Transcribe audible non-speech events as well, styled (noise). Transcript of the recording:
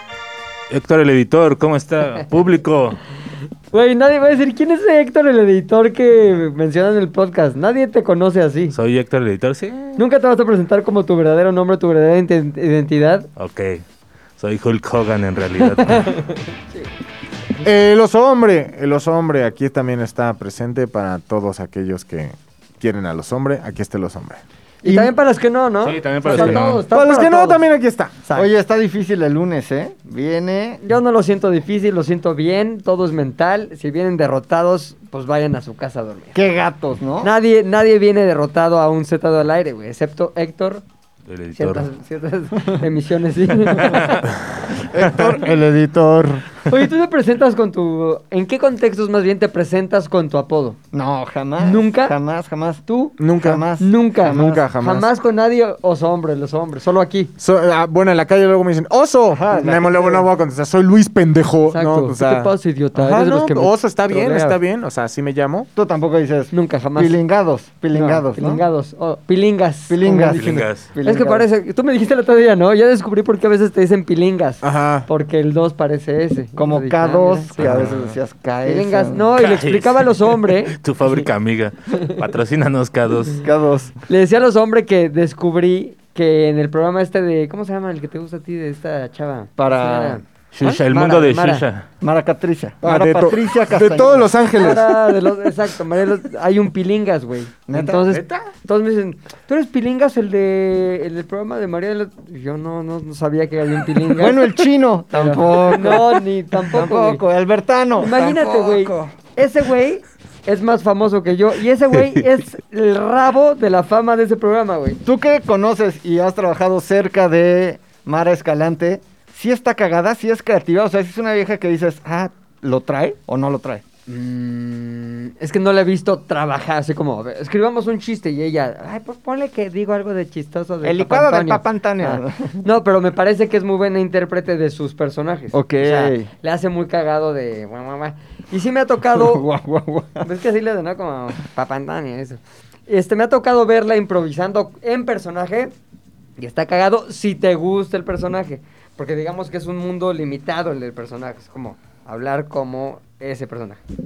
Héctor el editor, ¿cómo está? (laughs) Público. Güey, nadie va a decir quién es ese Héctor, el editor que mencionan en el podcast. Nadie te conoce así. Soy Héctor el editor, sí. Nunca te vas a presentar como tu verdadero nombre, tu verdadera inte- identidad. Ok. Soy Hulk Hogan en realidad. El oso hombre, el oso hombre aquí también está presente para todos aquellos que quieren a los hombres. Aquí está el oso hombre. Y, Y- también para los que no, ¿no? Sí, también para O sea, los que no. todos, está Para los para que no, todos. también aquí está. Oye, está difícil el lunes, ¿eh? Viene. Yo no lo siento difícil, lo siento bien, todo es mental. Si vienen derrotados, pues vayan a su casa a dormir. Qué gatos, ¿no? Nadie, nadie viene derrotado a un Z al aire, güey, excepto Héctor. El Ciertas, editor. ciertas (laughs) emisiones, sí. (laughs) Héctor, el editor. Oye, tú te presentas con tu... ¿En qué contextos más bien te presentas con tu apodo? No, jamás. ¿Nunca? Jamás, jamás. ¿Tú? Nunca. Jamás. Nunca. Nunca, jamás. Jamás con nadie, os hombres, los hombres, solo aquí. So- ah, bueno, en la calle luego me dicen, oso. Ajá, la No, gente- luego no voy a contestar, soy Luis Pendejo. Exacto. No, ¿Qué o sea, te pasa, idiota? ajá, Eres de los no, que me oso está bien, trolea. está bien. O sea, así me llamo. Tú tampoco dices. Nunca, jamás. Pilingados, pilingados, No, ¿no? Pilingados. o pilingas. Pilingas. como dicen. Pilingas. Es que Pilingados. parece... Tú me dijiste el otro día, ¿no? Ya descubrí por qué a veces te dicen pilingas. Ajá. Porque el 2 parece ese. Como Entonces dije, ah, K2, mira, sí. que a veces decías K. Pilingas. No, y le explicaba a los (laughs) hombres... Tu fábrica amiga. Patrocínanos, K2. K2. Le decía a los hombres que descubrí que en el programa este de... ¿Cómo se llama el que te gusta a ti de esta chava? Para- Shusha, el Mara, mundo de Mara. (laughs) Shusha. Mara Patricia. Ah, Mara de, to- Patricia de Castañeda. todos Los Ángeles. Ahora, de los- exacto, María de los- hay un pilingas, güey. ¿Neta? Entonces, todos me dicen, ¿tú eres pilingas el de el del programa de María de los... Yo no, no, no sabía que había un pilingas. (laughs) Bueno, el chino. Pero- Tampoco. (laughs) No, ni tampoco. Tampoco. güey. Albertano. Imagínate, güey. tampoco. Ese güey es más famoso que yo. Y ese (laughs) güey es el rabo de la fama de ese programa, güey. Tú que conoces y has trabajado cerca de Mara Escalante, si está cagada, si es creativa, o sea, si es una vieja que dices, ah, ¿lo trae o no lo trae? Mm, es que no la he visto trabajar así como, "A ver, escribamos un chiste y ella, ay, pues ponle que digo algo de chistoso. del El licuado del Papa Papa Antonio". no, pero me parece que es muy buena intérprete de sus personajes. Ok. O sea, le hace muy cagado de... "Guau, guau, guau". Y sí me ha (laughs) tocado... es que así le da, ¿no? Como Papa Antonio, eso. Este, me ha tocado verla improvisando en personaje y está cagado si te gusta el personaje. Porque digamos que es un mundo limitado el del personaje. Es como hablar como ese personaje.